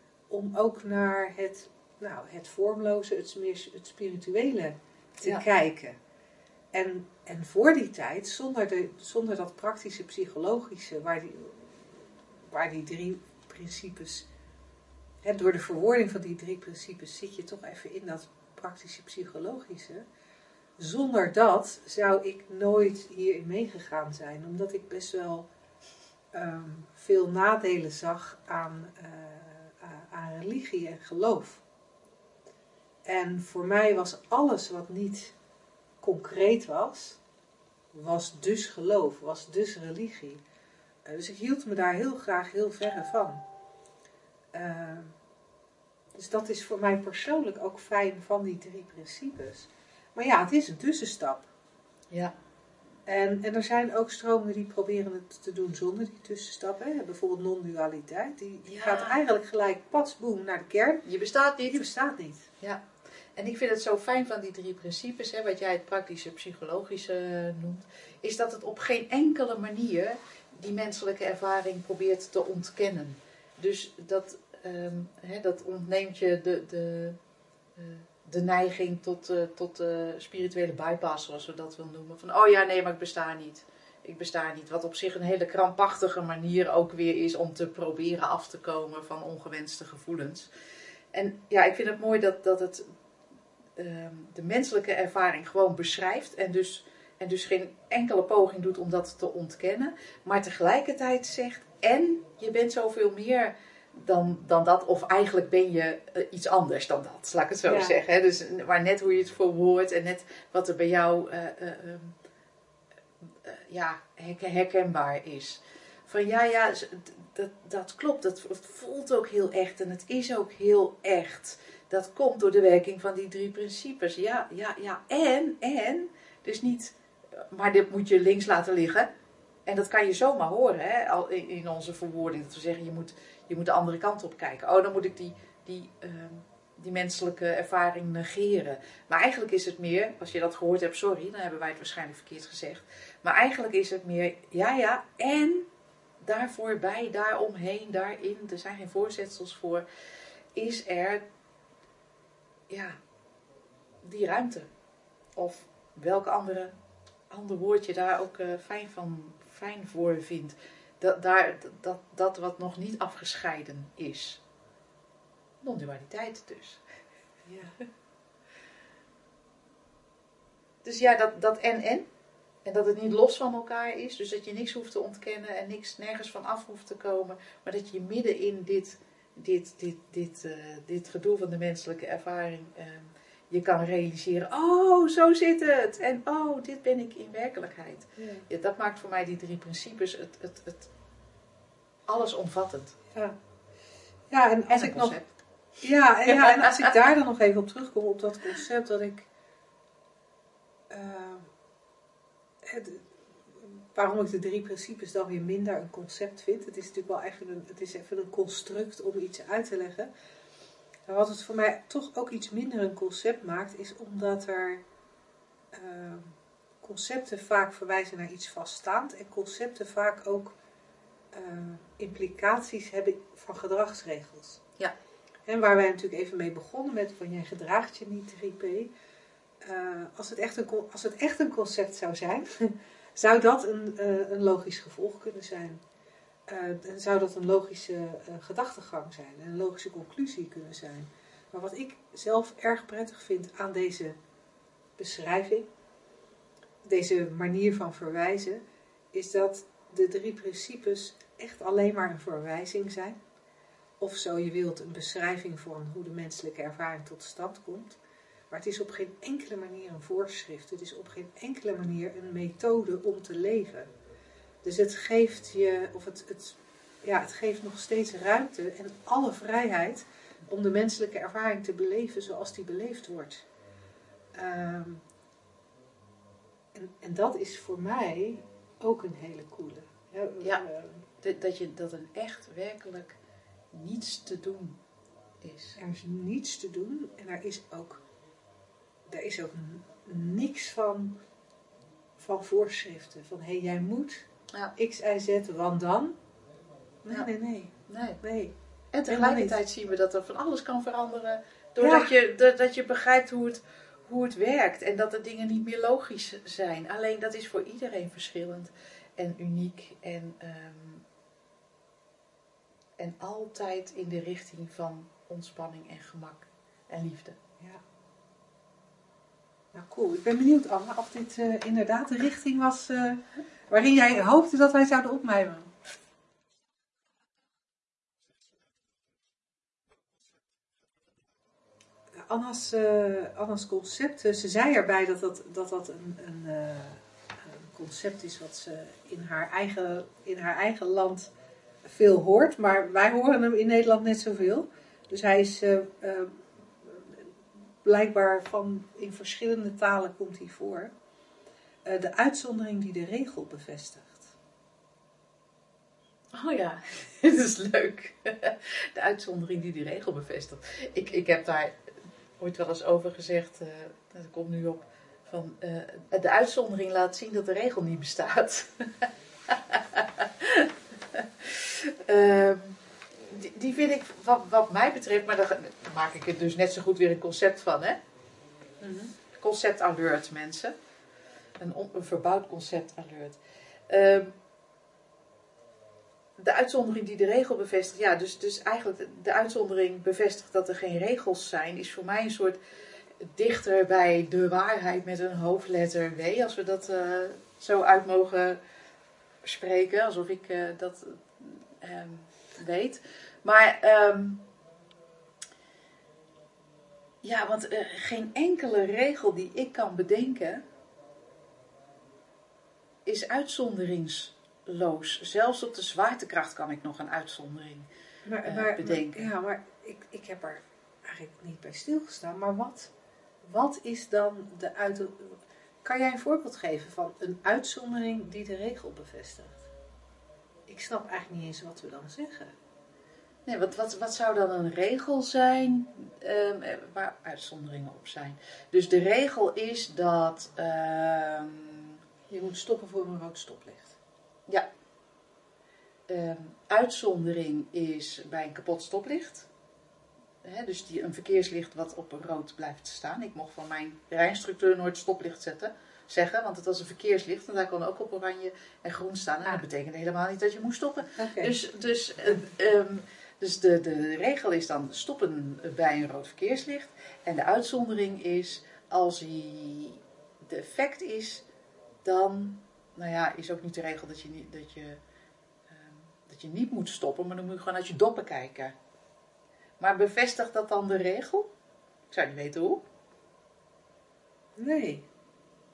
om ook naar het, nou, het vormloze, het, meer, het spirituele te Ja. kijken. En, en voor die tijd, zonder, de, zonder dat praktische psychologische, waar die, waar die drie principes, hè, door de verwoording van die drie principes zit je toch even in dat praktische psychologische. Zonder dat zou ik nooit hierin meegegaan zijn, omdat ik best wel ehm, veel nadelen zag aan, eh, aan- religie en geloof. En voor mij was alles wat niet concreet was, was dus geloof, was dus religie. Eh, dus ik hield me daar heel graag heel verre van. Eh, dus dat is voor mij persoonlijk ook fijn van die drie principes. Maar ja, het is een tussenstap. Ja. En, en er zijn ook stromingen die proberen het te doen zonder die tussenstap. Hè. Bijvoorbeeld non-dualiteit. Die, Ja. gaat eigenlijk gelijk patsboom naar de kern. Je bestaat niet. bestaat niet. Ja. En ik vind het zo fijn van die drie principes, hè, wat jij het praktische psychologische eh, noemt, is dat het op geen enkele manier die menselijke ervaring probeert te ontkennen. Dus dat, ehm, hè, dat ontneemt je de, de, eh, de neiging tot, eh, tot eh, spirituele bypass, zoals we dat willen noemen. Van, oh ja, nee, maar ik besta niet. ik besta niet. Wat op zich een hele krampachtige manier ook weer is om te proberen af te komen van ongewenste gevoelens. En ja, ik vind het mooi dat, dat het ehm, de menselijke ervaring gewoon beschrijft en dus, en dus geen enkele poging doet om dat te ontkennen, maar tegelijkertijd zegt: en je bent zoveel meer dan, dan dat, of eigenlijk ben je eh, iets anders dan dat, laat ik het zo Ja. zeggen. Hè? Dus, maar net hoe je het verwoordt en net wat er bij jou eh, eh, ehm, eh, ja, herk- herkenbaar is. Van ja, ja, dat, dat klopt, dat voelt ook heel echt en het is ook heel echt. Dat komt door de werking van die drie principes. Ja, ja, ja. En, en, dus niet, maar dit moet je links laten liggen. En dat kan je zomaar horen hè, al in, in onze verwoording. Dat we zeggen, je moet, je moet de andere kant op kijken. Oh, dan moet ik die, die, ehm, die menselijke ervaring negeren. Maar eigenlijk is het meer, als je dat gehoord hebt, sorry, dan hebben wij het waarschijnlijk verkeerd gezegd. Maar eigenlijk is het meer, ja, ja, en daarvoor bij, daaromheen, daarin, er zijn geen voorzetsels voor, is er, ja, die ruimte. Of welk andere, ander woord je daar ook eh, fijn, van, fijn voor vindt. Dat, daar, dat, dat wat nog niet afgescheiden is. Non-dualiteit dus. Ja. Dus ja, dat, dat en en. En dat het niet los van elkaar is. Dus dat je niks hoeft te ontkennen en niks nergens van af hoeft te komen. Maar dat je midden in dit, dit, dit, dit, eh, dit gedoe van de menselijke ervaring eh, je kan realiseren. Oh, zo zit het. En oh, dit ben ik in werkelijkheid. Ja. Ja, dat maakt voor mij die drie principes het, het, het allesomvattend. Ja. ja, en als En ik nog. Ja, en, ja, en als ik daar dan nog even op terugkom, op dat concept, dat ik. eh, het, waarom ik de drie principes dan weer minder een concept vind. Het is natuurlijk wel even een, het is even een construct om iets uit te leggen. Maar wat het voor mij toch ook iets minder een concept maakt, is omdat er eh, concepten vaak verwijzen naar iets vaststaand en concepten vaak ook eh, implicaties hebben van gedragsregels. Ja. En waar wij natuurlijk even mee begonnen met van jij gedraagt je niet 3P. Eh, als, het echt een, als het echt een concept zou zijn, zou dat een, eh, een logisch gevolg kunnen zijn. Dan zou dat een logische eh, gedachtegang zijn, een logische conclusie kunnen zijn. Maar wat ik zelf erg prettig vind aan deze beschrijving, deze manier van verwijzen, is dat de drie principes echt alleen maar een verwijzing zijn. Of zo je wilt, een beschrijving van hoe de menselijke ervaring tot stand komt. Maar het is op geen enkele manier een voorschrift. Het is op geen enkele manier een methode om te leven. Dus het geeft je, of het, het, ja, het geeft nog steeds ruimte en alle vrijheid om de menselijke ervaring te beleven zoals die beleefd wordt. Ehm, en, en dat is voor mij ook een hele coole. Ja, Ja. eh, Dat, je, dat een echt werkelijk niets te doen is. Er is niets te doen en er is ook, er is ook niks van, van voorschriften. Van hé, hey, jij moet Ja. X, Y, Z, want dan. Nee, Ja. nee, nee, Nee. nee. En tegelijkertijd zien we dat er van alles kan veranderen. Ja. Doordat je, dat, dat je begrijpt hoe het, hoe het werkt. En dat de dingen niet meer logisch zijn. Alleen dat is voor iedereen verschillend en uniek. En, ehm, en altijd in de richting van ontspanning en gemak en liefde. Ja. Nou, cool. Ik ben benieuwd, Anne, of dit eh, inderdaad de richting was eh, waarin jij hoopte dat wij zouden opmijmeren. Anna's, eh, Anna's concept, eh, ze zei erbij dat dat, dat, dat een, een, eh, een concept is wat ze in haar, eigen, in haar eigen land veel hoort, maar wij horen hem in Nederland net zoveel. Dus hij is blijkbaar van in verschillende talen komt hij voor. Eh, de uitzondering die de regel bevestigt. Oh ja, dat is leuk. De uitzondering die die regel bevestigt. Ik, ik heb daar ooit wel eens over gezegd, eh, dat komt nu op, van eh, de uitzondering laat zien dat de regel niet bestaat. Ehm, die, die vind ik, wat, wat mij betreft, maar daar, maak ik er dus net zo goed weer een concept van, hè? Concept alert, mensen. Een, verbouwd concept alert. Ehm, de uitzondering die de regel bevestigt, ja, dus, dus eigenlijk de, de uitzondering bevestigt dat er geen regels zijn, is voor mij een soort dichter bij de waarheid met een hoofdletter W, als we dat eh, zo uit mogen spreken, alsof ik eh, dat ehm, weet. Maar ehm, ja, want eh, geen enkele regel die ik kan bedenken is uitzonderingsloos. Zelfs op de zwaartekracht kan ik nog een uitzondering. Maar, eh, maar- bedenken. ja, maar ik, ik heb er eigenlijk niet bij stilgestaan. Maar wat, wat is dan de uit... Kan jij een voorbeeld geven van een uitzondering die de regel bevestigt? Ik snap eigenlijk niet eens wat we dan zeggen. Nee, wat, wat, wat zou dan een regel zijn ehm, eh, waar uitzonderingen op zijn? Dus de regel is dat. ehm, Je moet stoppen voor een rood stoplicht. ja. Ehm, uitzondering is bij een kapot stoplicht. Dus die, een verkeerslicht wat op rood blijft staan. Ik mocht van mijn rijinstructeur nooit stoplicht zetten, zeggen, want het was een verkeerslicht en daar kon ook op oranje en groen staan. En dat Ah. betekende helemaal niet dat je moest stoppen. Dus, dus, eh, ehm, dus de, de regel is dan stoppen bij een rood verkeerslicht. En de uitzondering is als hij de effect is, dan, nou ja, is ook niet de regel dat je niet, dat je, ehm, dat je niet moet stoppen, maar dan moet je gewoon uit je doppen kijken. Maar bevestigt dat dan de regel? Ik zou niet weten hoe. Nee.